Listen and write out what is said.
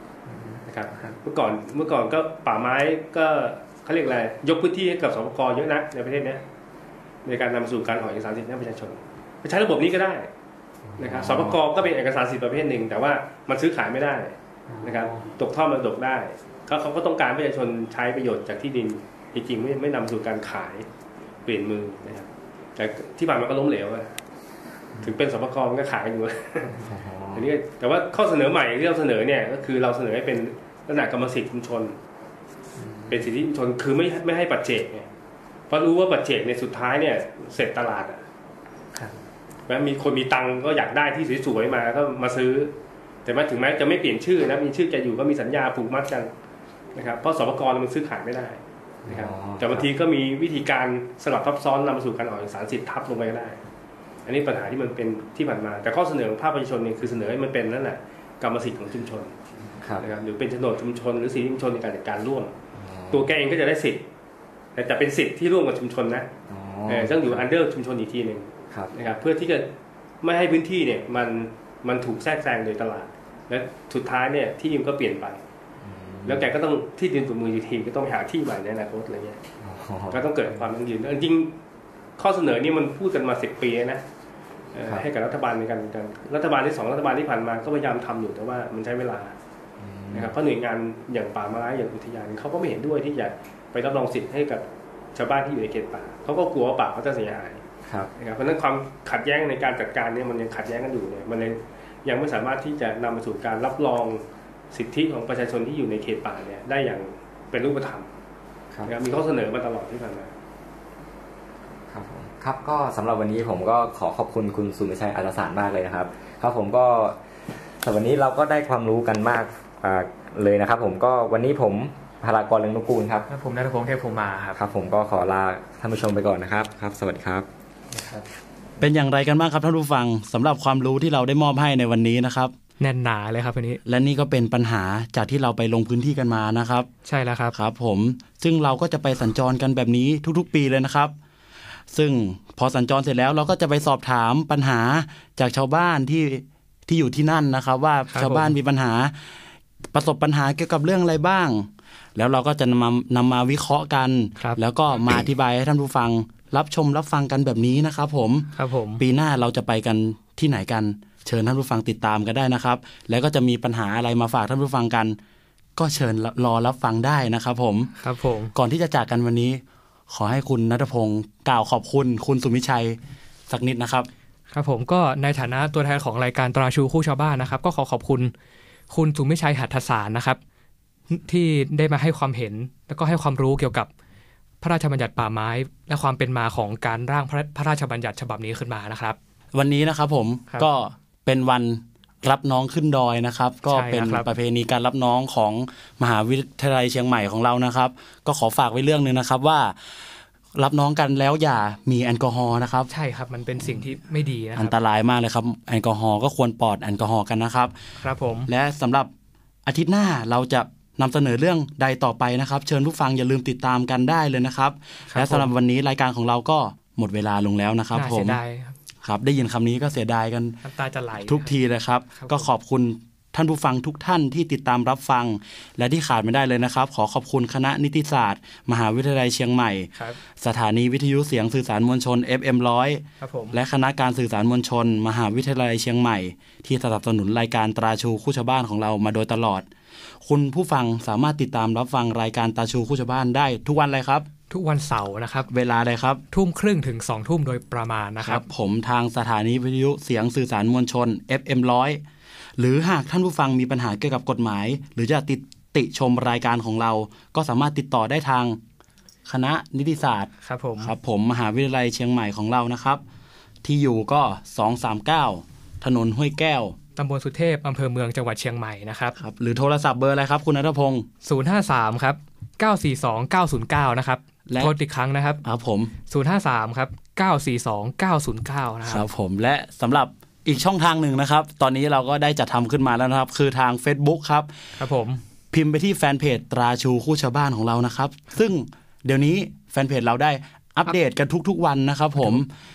นะครับเมื่อก่อนเมื่อก่อนก็ป่าไม้ก็เขาเรียกอะไรยกพื้นที่ให้กับสปกรเยอะนะในประเทศนี้ในการนำสู่การออกเอกสารสิทธิ์ให้ประชาชนไปใช้ระบบนี้ก็ได้นะครับสปกก็เป็นเอกสารสิทธิ์ประเภทหนึ่ง แต่ว่ามันซื้อขายไม่ได้นะครับตกทอดมรดกได้ก็เขาก็ต้องการประชาชนใช้ประโยชน์จากที่ดินจริงๆไม่ไม่นำสู่การขายเปลี่ยนมือนะครับแต่ที่ผ่านมาก็ล้มเหลวถึงเป็นสปกมันก็ขายกันอยู่ อันนี้แต่ว่าข้อเสนอใหม่ที่เราเสนอเนี่ยก็คือเราเสนอให้เป็นลักษณะกรรมสิทธิ์ชุมชน เป็นสิทธิชุมชนคือไม่ไม่ให้ปัจเจกไงเพราะรู้ว่าปัจเจกในยสุดท้ายเนี่ย เสร็จตลาดอะครับแล้วมีคนมีตังค์ก็อยากได้ที่สวยๆมาก็มาซื้อ แต่ว่าถึงแม้จะไม่เปลี่ยนชื่อนะมีชื่อแกอยู่ก็มีสัญญาผูกมัดกันนะครับเพราะสปกรมันซื้อขายไม่ได้นะครับอ๋อแต่บางทีก็มีวิธีการสลับซับซ้อนนำมาสู่การออกเอกสารสิทธิ์ทับลงไปก็ได้ อันนี้ปัญหาที่มันเป็นที่ผ่านมา แต่ข้อเสนอของภาคประชาชนเนี่ยคือเสนอให้มันเป็นนั่นแหละกรรมสิทธิ์ของชุมชนครับนะครับหรือเป็นโฉนดชุมชน หรือสิทธิชุมชนในการจัดการร่วม ตัวแกเองก็จะได้สิทธิ์แต่จะเป็นสิทธิ์ที่ร่วมกับชุมชนนะอ๋อเออต้องอยู่อันเดอร์ชุมชนอีกทีหนึ่งครับนะครับเพื่อที่จะไม่ให้พื้นที่เนี่ยมันมันถูกแทรกแซงโดยตลาด และสุดท้ายเนี่ยที่ดินก็เปลี่ยนไป แล้วแกก็ต้องที่ดินตัวมืออยู่ทีก็ต้องไปหาที่ใหม่ในอนาคตอะไรเงี้ยอ๋อก็ต้องเกิดความยั่งยืนจริงๆ ข้อเสนอนี่มันพูดกันมาสิบปีนะเอ่อครับให้กับรัฐบาลในการการรัฐบาลที่สองรัฐบาลที่ผ่านมาก็พยายามทำอยู่แต่ว่ามันใช้เวลานะครับเพราะหน่วยงานอย่างป่าไม้อย่างอุทยานเขาก็ไม่เห็นด้วยที่จะไปรับรองสิทธิ์ให้กับชาวบ้านที่อยู่ในเขตป่าเขาก็กลัวว่าป่าเขาจะเสียหายครับนะครับเพราะฉะนั้นความขัดแย้งในการจัดการเนี่ยมันยังขัดแย้งกันอยู่เนี่ยมันเลยยังไม่สามารถที่จะนำไปสู่การรับรองสิทธิของประชาชนที่อยู่ในเขตป่าเนี่ยได้อย่างเป็นรูปธรรมครับนะครับมีข้อเสนอมาตลอดที่ผ่านมา ครับผมครับก็สำหรับวันนี้ผมก็ขอขอบคุณคุณสุมิชัยอัตสารมากเลยนะครับ ครับผมก็สำหรับวันนี้เราก็ได้ความรู้กันมากอ่าเลยนะครับ ผมก็วันนี้ผมพารากรเลืองนุกูลครับและผมนัทพงษ์เทพภูมิมาครับครับ ผมก็ขอลาท่านผู้ชมไปก่อนนะครับครับ สวัสดีครับ เป็นอย่างไรกันบ้างครับท่านผู้ฟังสำหรับความรู้ที่เราได้มอบให้ในวันนี้นะครับแน่นหนาเลยครับวันนี้ และนี่ก็เป็นปัญหาจากที่เราไปลงพื้นที่กันมานะครับ ใช่แล้วครับครับ ผมซึ่งเราก็จะไปสัญจรกันแบบนี้ทุกๆ ปีเลยนะครับ ซึ่งพอสัญจรเสร็จแล้วเราก็จะไปสอบถามปัญหาจากชาวบ้านที่ที่อยู่ที่นั่นนะครับ ว่าครับชาวบ้านผมมีปัญหา ประสบปัญหาเกี่ยวกับเรื่องอะไรบ้าง แล้วเราก็จะนำมานำมาวิเคราะห์กันครับแล้วก็มาอธิบายให้ท่านผู้ฟัง รับชมรับฟังกันแบบนี้นะครับ ผมครับผม ปีหน้าเราจะไปกันที่ไหนกัน เชิญท่านผู้ฟังติดตามกันได้นะครับ แล้วก็จะมีปัญหาอะไรมาฝากท่านผู้ฟังกัน ก็เชิญรอรับฟังได้นะครับ ผมครับผม ก่อนที่จะจากกันวันนี้ ขอให้คุณนัทพงศ์กล่าวขอบคุณคุณสุมิชัยสักนิดนะครับ ครับผมก็ในฐานะตัวแทนของรายการตราชูคู่ชาวบ้านนะครับ ก็ขอขอบคุณคุณสุมิชัยหัตถสารนะครับ ที่ได้มาให้ความเห็นแล้วก็ให้ความรู้เกี่ยวกับพระราชบัญญัติป่าไม้ และความเป็นมาของการร่างพระพระราชบัญญัติฉบับนี้ขึ้นมานะครับ วันนี้นะครับผมครับก็เป็นวัน รับน้องขึ้นดอยนะครับ ก็ใช่เป็นนะครับประเพณีการรับน้องของมหาวิทยาลัยเชียงใหม่ของเรานะครับ ก็ขอฝากไว้เรื่องหนึ่งนะครับว่ารับน้องกันแล้วอย่ามีแอลกอฮอล์นะครับ ใช่ครับมันเป็นสิ่งที่ไม่ดีนะคอันรับตรายมากเลยครับแอลกอฮอล์ก็ควรปลอดแอลกอฮอล์กันนะครับ ครับผมและสำหรับอาทิตย์หน้าเราจะนำเสนอเรื่องใดต่อไปนะครับ เชิญผู้ฟังอย่าลืมติดตามกันได้เลยนะครับครับและสำหรับผมวันนี้รายการของเราก็หมดเวลาลงแล้วนะครับน่าผเสีมยดาย ครับครับ ได้ยินคำนี้ก็เสียดายกันน้ำตาจะไหลทุกทีเลยครับครับ ก็ขอบคุณท่านผู้ฟังทุกท่านที่ติดตามรับฟัง และที่ขาดไม่ได้เลยนะครับ ขอขอบคุณคณะนิติศาสตร์ มหาวิทยาลัยเชียงใหม่ครับสถานีวิทยุเสียงสื่อสารมวลชน FM 100ครับผมและคณะการสื่อสารมวลชน มหาวิทยาลัยเชียงใหม่ ที่สนับสนุนรายการตราชูคู่ชาวบ้านของเรามาโดยตลอด คุณผู้ฟังสามารถติดตามรับฟังรายการตราชูคู่ชาวบ้านได้ทุกวันเลยครับ ทุกวันเสาร์นะครับ เวลาเลยครับ ทุ่มครึ่งถึงสองทุ่มโดยประมาณนะคครัรับบผมทางสถานีวิทยุเสียงสื่อสารมวลชน FM 100 หรือหากท่านผู้ฟังมีปัญหาเกี่ยวกับกฎหมาย หรือจะติดติชมรายการของเรา ก็สามารถติดต่อได้ทาง คณะนิติศาสตร์ครับผมครับผมมหาวิทยาลัยเชียงใหม่ของเรานะครับ ที่อยู่ก็ 239 ถนนห้วยแก้วตำบลสุเทพอำเภอเมืองจังหวัดเชียงใหม่นะครับครับ หรือโทรศัพท์เบอร์อะไรครับคุณนัทพงศ์053 ครับ 942 909 นะครับ และโทษอีกครั้งนะครับครับผม 053 ครับ 942 909 นะคครัรับบผมและสำหรับอีกช่องทางหนึ่งนะครับ ตอนนี้เราก็ได้จัดทำขึ้นมาแล้วนะครับ คือทาง Facebook ครับ ครับผม พิมพ์ไปที่แฟนเพจตราชูคู่ชาวบ้านของเรานะครับ ซึ่งเดี๋ยวนี้แฟนเพจเราได้อัปเดตกันทุกๆวันนะครับผม